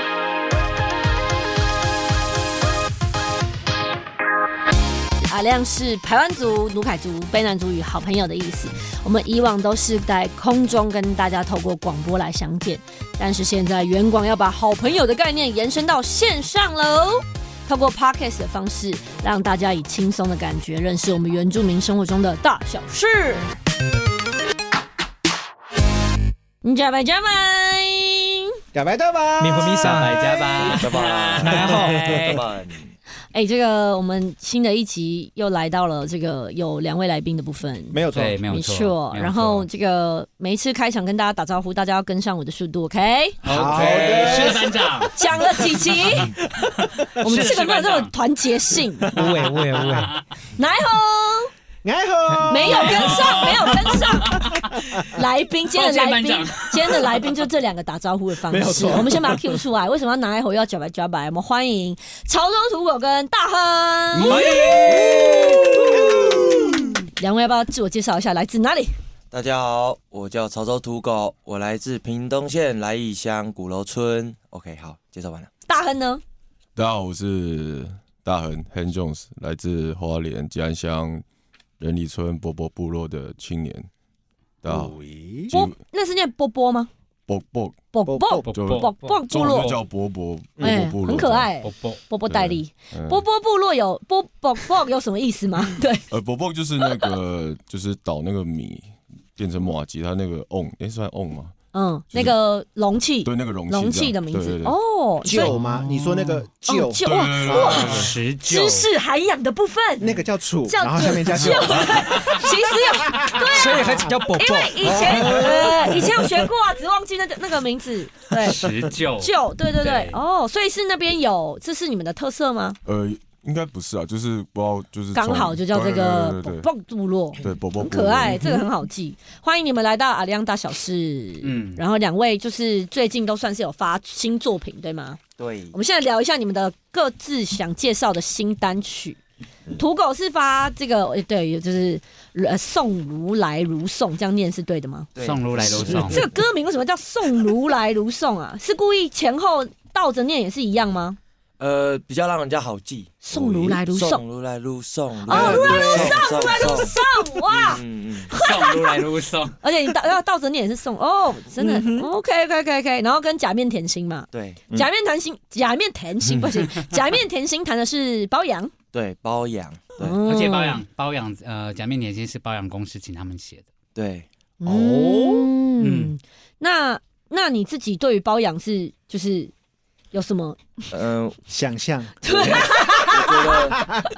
阿亮是排湾族、努凯族、卑南族与好朋友的意思。我们以往都是在空中跟大家透过广播来相见，但是现在远广要把好朋友的概念延伸到线上喽。透过 podcast 的方式，让大家以轻松的感觉认识我们原住民生活中的大小事。你加白加白，假白大吧，米粉米莎来家吧，大吧，然后来吧，哎、这个我们新的一集又来到了这个有两位来宾的部分。没有错，对，没有没错错，，然后这个每一次开场跟大家打招呼，大家要跟上我的速度，OK？好 OK，的是班长，讲了几 集，我们这个没有这是是班种长团结性，无尾无尾无 尾，来哦吼！爱好啊没有跟上，没有跟上。来宾，今天的来抱宾歉班，今天的来宾就这两个打招呼的方没有式。错我们先把它 Q 出来，为什么要拿一会儿要加白加白？我们欢迎潮州土狗跟大亨。两位要不要自我介绍一下，来自哪里？大家好，我叫潮州土狗，我来自屏东县来义乡鼓楼村。OK，好，介绍完了。大亨呢？大家好，我是大恒 Han Jones，来自花莲吉安乡仁里村波波部落的青年。大家好，喂就波，那是念波波吗？波波波波波就波波部中文落就，叫波波波哎波部落，很可。爱。啵，波波戴利，嗯波波部落有波波波有什么意思吗？对，呃，波波就是那个就是捣那个米变成马吉，它那个瓮，哎，算瓮吗？嗯，就那是个容器，对，那个容器这样，容器的名对字对对哦，所以酒吗？你说那个酒哦，就对哇对对哇，十九知，识涵养的部分，那个叫楚，叫然后下面加就其酒实，有对啊，所以还叫伯因伯。为以前哦呃以前有学过啊，只忘记那个那个名字，对。十九，就对对对对，哦，所以是那边有，这是你们的特色吗？呃，应该不是啊，就是不知道，就是刚从好就叫这个对对对对蹦部落，对，波波很部落可爱，这个很好记。欢迎你们来到阿亮大小事，嗯嗯，然后两位就是最近都算是有发新作品，对吗？对我，们现在聊一下你们的各自想介绍的新单曲。土狗是发这个，呃对，也就是呃送如来如送，这样念是对的吗？对送如来如送，这个歌名为什么叫送如来如送啊？是故意前后倒着念也是一样吗？呃，比较让人家好记。送如来如送送，如来如送，哦如来如送，如来如送。送哇！哦嗯嗯，嗯送如来如送，而且你倒要倒着念也是送哦，真的 OK OK OK OK。然后跟假面甜心嘛，对假面甜心，假面甜心不行，假面甜心弹的是包养，对，包养，对而且包养包养呃假面点心是包养公司请他们写的，对，哦，嗯嗯，那那你自己对于包养是就是有什么？嗯，想象我觉得，